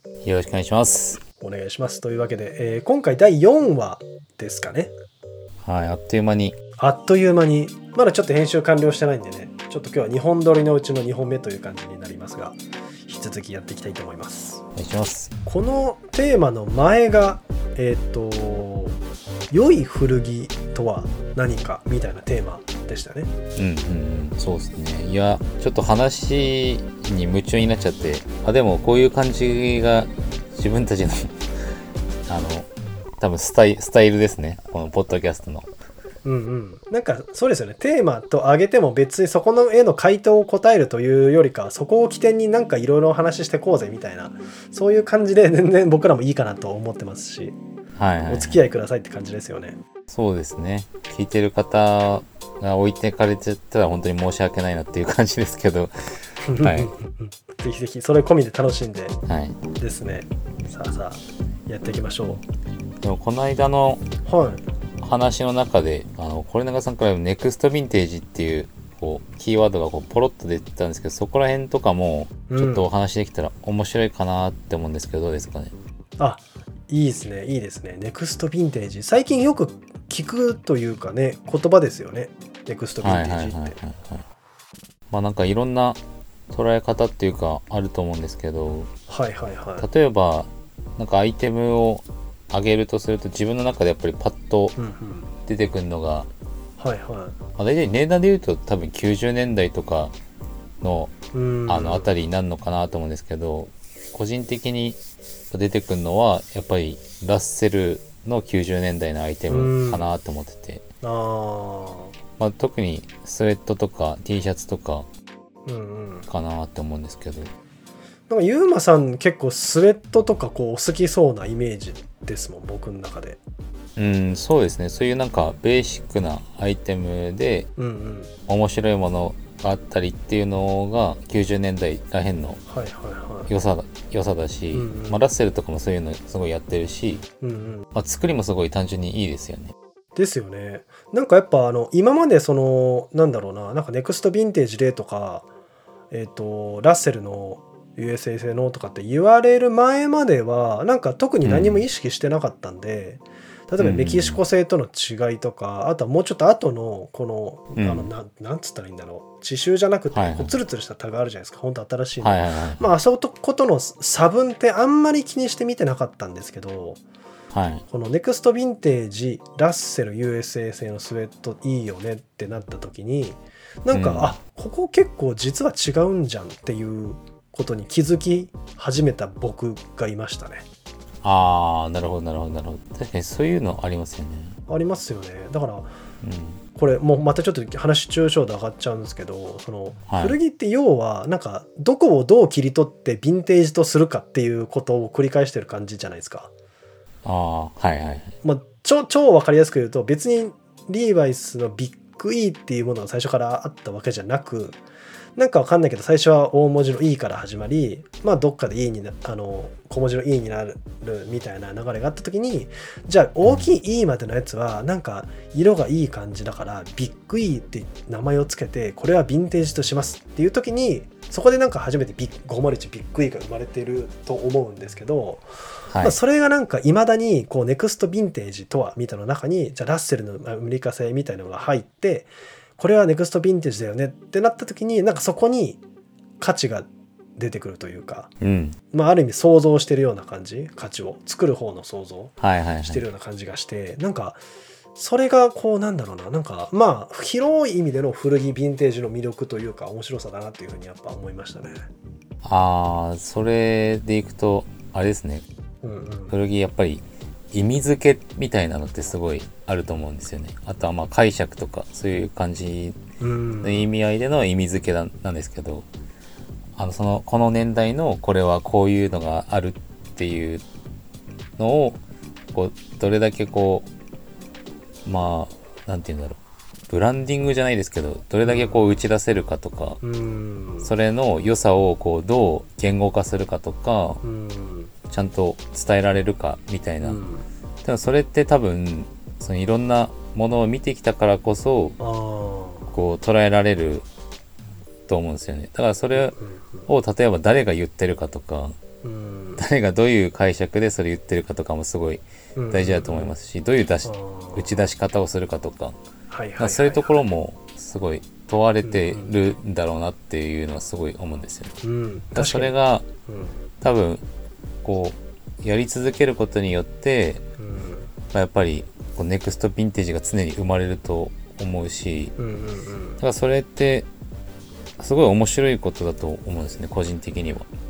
よろしくお願いします。お願いします。というわけで、えー今回第4話ですかね。はい、あっという間に。あっという間に。まだちょっと編集完了してないんでね。ちょっと今日は2本撮りのうちの2本目という感じになりますが引き続きやっていきたいと思います。お願いします。このテーマの前がえっ、と良い古着とは何かみたいなテーマでしたねうんうん、そうですね。いや、ちょっと話に夢中になっちゃって、あ、でもこういう感じが自分たちの、あの、多分スタイスタイルですね。このポッドキャストの。うんうんなんかそうですよねテーマと挙げても別にそこの絵の回答を答えるというよりかはそこを起点になんかいろいろお話ししてこうぜみたいなそういう感じで全然僕らもいいかなと思ってますしはいはい、お付き合いくださいって感じですよね。そうですね。聞いてる方が置いてかれてたら本当に申し訳ないなっていう感じですけど、はいぜひぜひそれ込みで楽しんではい。ですねさあさあやっていきましょでもこの間のう。はい。話の中で、あの、これ長さんからネクストヴィンテージっていう、こう、キーワードがこうポロッと出てたんですけど、そこら辺とかも、ちょっとお話できたら面白いかなって思うんですけど、どうですかね？あいいですねいいですね。ネクストヴィンテージ最近よく聞くというかね言葉ですよねネクストヴィンテージって。はい。まあなんかいろんな捉え方っていうかあると思うんですけど、はいはいはい。例えば、なんかアイテムを上げるとすると自分の中でやっぱりパッとうんうん。出てくるのが、はいはまあ、大体値段で言うと多分90年代とかのい。うん。あのあたりになるのかなと思うんですけど個人的に出てくるのはやっぱりラッセルの90年代のアイテムかなと思ってて、ああ。まあ、特にスウェットとか T シャツとかうんうん。かなって思うんですけどなんかユーマさん結構スウェットとかこうお好きそうなイメージですもん僕の中で。うんそうですねそういうなんかベーシックなアイテムでうんうん。面白いものがあったりっていうのが90年代らへんのはいはいはい。良さだ良さだし、うんうんまあ、ラッセルとかもそういうのすごいやってるし、うんうん。まあ、作りもすごい単純にいいですよね。ですよね。なんかやっぱあの今までそのなんだろうななんかネクストヴィンテージでとかえっ、とラッセルの USA 製のとかって言われる前まではなんか特に何も意識してなかったんで、例えばメキシコ製との違いとか、あとはもうちょっと後のこの、うん。あのなんなんつったらいいんだろう。刺繍じゃなくて、はいはい。こうツルツルしたタグあるじゃないですか。本当新しいの、はいはいはい。まああそことの差分ってあんまり気にして見てなかったんですけどはい。このネクストヴィンテージラッセル USA 製のスウェットいいよねってなった時になんか、うん。あここ結構実は違うんじゃんっていうことに気づき始めた僕がいましたね。ああ、なるほど、なるほど、なるほど。確かにそういうのありますよね。ありますよね。だからうん。これもうまたちょっと話抽象度上がっちゃうんですけどそのはい古着って要はなんかどこをどう切り取ってヴィンテージとするかっていうことを繰り返してる感じじゃないですか。ああ、はいはいはい。まあ、超超分かりやすく言うと別にリーバイスのビッグ E っていうものが最初からあったわけじゃなくなんかわかんないけど最初は大文字の E から始まりまあどっかで E になあの小文字の E になるみたいな流れがあった時にじゃあ大きい E までのやつはなんか色がいい感じだからビッグ E って名前をつけてこれはヴィンテージとしますっていう時にそこでなんか初めてビッ501ビッグ E が生まれていると思うんですけど、はい。まあ、それがなんかいまだにこうネクストヴィンテージとはみたいな中にじゃあラッセルのアメリカ製みたいなのが入ってこれはネクストヴィンテージだよねってなった時になんかそこに価値が出てくるというか、うん。まあ、ある意味想像してるような感じ価値を作る方の想像はいはいはい。してるような感じがして、なんかそれがこうなんだろうななんかまあ広い意味での古着ヴィンテージの魅力というか面白さだなっていうふうにやっぱ思いましたね。ああ、それでいくと、あれですね。うんうん、古着やっぱり意味付けみたいなのってすごいあると思うんですよね。あとはまあ解釈とかそういう感じうん。の意味合いでの意味付けなんですけどあのそのこの年代のこれはこういうのがあるっていうのをこうどれだけこうまあなんて言うんだろう。ブランディングじゃないですけどどれだけこう打ち出せるかとかうん。それの良さをこうどう言語化するかとかうんちゃんと伝えられるかみたいな、うん。でもそれって多分そのいろんなものを見てきたからこそこう捉えられると思うんですよね。だからそれを例えば誰が言ってるかとかうん。誰がどういう解釈でそれ言ってるかとかもすごいうん。大事だと思いますしどういう出し打ち出し方をするかとか。はいはいまあそういうところもすごい問われてるんだろうなっていうのはすごい思うんですよね。うん。だからそれがうん。多分こうやり続けることによってうん。まあやっぱりこうネクストヴィンテージが常に生まれると思うしうんうんだからそれってすごい面白いことだと思うんですね個人的には。